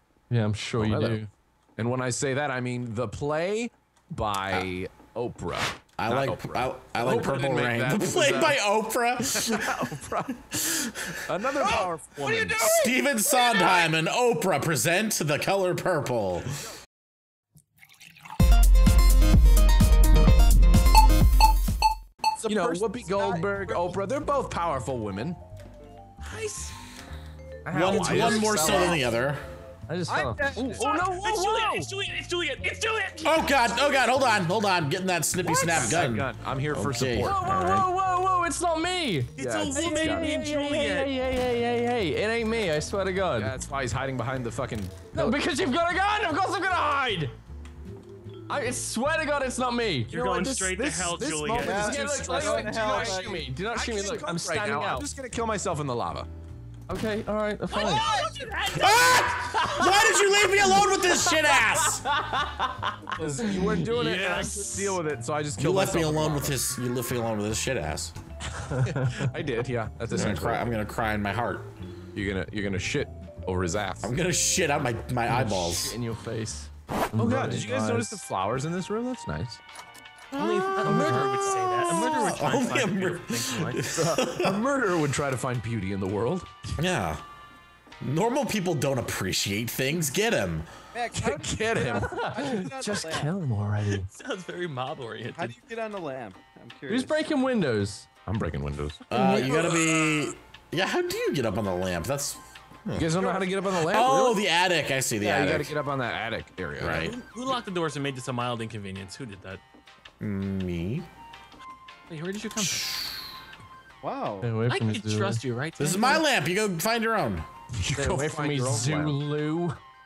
Yeah, I'm sure you hello. do. And when I say that, I mean the play by Oprah. I Not like Oprah. I, I like Oprah Purple didn't make Rain. that. Played Uh, by Oprah. Oprah. Another powerful woman. What are you doing? Steven Sondheim and Oprah present The Color Purple. You know, person- Whoopi Goldberg, Oprah, they're both powerful women. Nice. One's I one more so than the other. I just fell. dead. Oh no! Whoa, It's whoa, Juliet! whoa. It's Juliet! It's Juliet! It's Juliet! Oh god, oh god, hold on, hold on. Getting that snippy snap gun. gun. I'm here for support. Whoa, whoa, whoa, whoa, whoa! It's not me. It's Yeah, a it's- woman yeah. named Hey, Juliet. hey, hey, hey, hey, hey! It ain't me. I swear to God. Yeah, that's why he's hiding behind the fucking. No, because you've got a gun. Of course I'm gonna hide. I swear to God, it's not me. You're know going this- straight this- to hell, this Juliet. moment Yeah, is Yeah, look, look, stressful. look, do not shoot me. Do not shoot me. Look, I'm right standing now. I'm just gonna kill myself in the lava. Okay, all right, fine. Don't do that! Ah! Why did you leave me alone with this shit ass? 'Cause You weren't doing it, and I Yes. couldn't deal with it, so I just killed. You left me myself in the alone with his. You left me alone with this shit ass. I did, yeah. That's I'm gonna cry. I'm gonna cry in my heart. You're gonna you're gonna shit over his ass. I'm gonna shit out my my eyeballs. in your face. oh god, did you guys notice the flowers in this room? That's nice. Only a murderer would say that. A murderer would try Only a find mur- beautiful things in life. A murderer would try to find beauty in the world. Yeah. Normal people don't appreciate things. Get him. Mac, how Get him. you get on Just kill him already. Sounds very mob oriented. How do you get on the lamp? I'm curious. Who's breaking windows? I'm breaking windows. Uh, you gotta be. Yeah. How do you get up on the lamp? That's. You guys don't know how to get up on the lamp? Oh, really? the attic. I see the yeah, you gotta get up on that attic area. Right. Who locked the doors and made this a mild inconvenience? Who did that? Me. Wait, where did you come from? Wow. Stay away I from can Zulu. trust you, right? This is my lamp. You go find your own. You Stay go away from me, your own lamp. Zulu.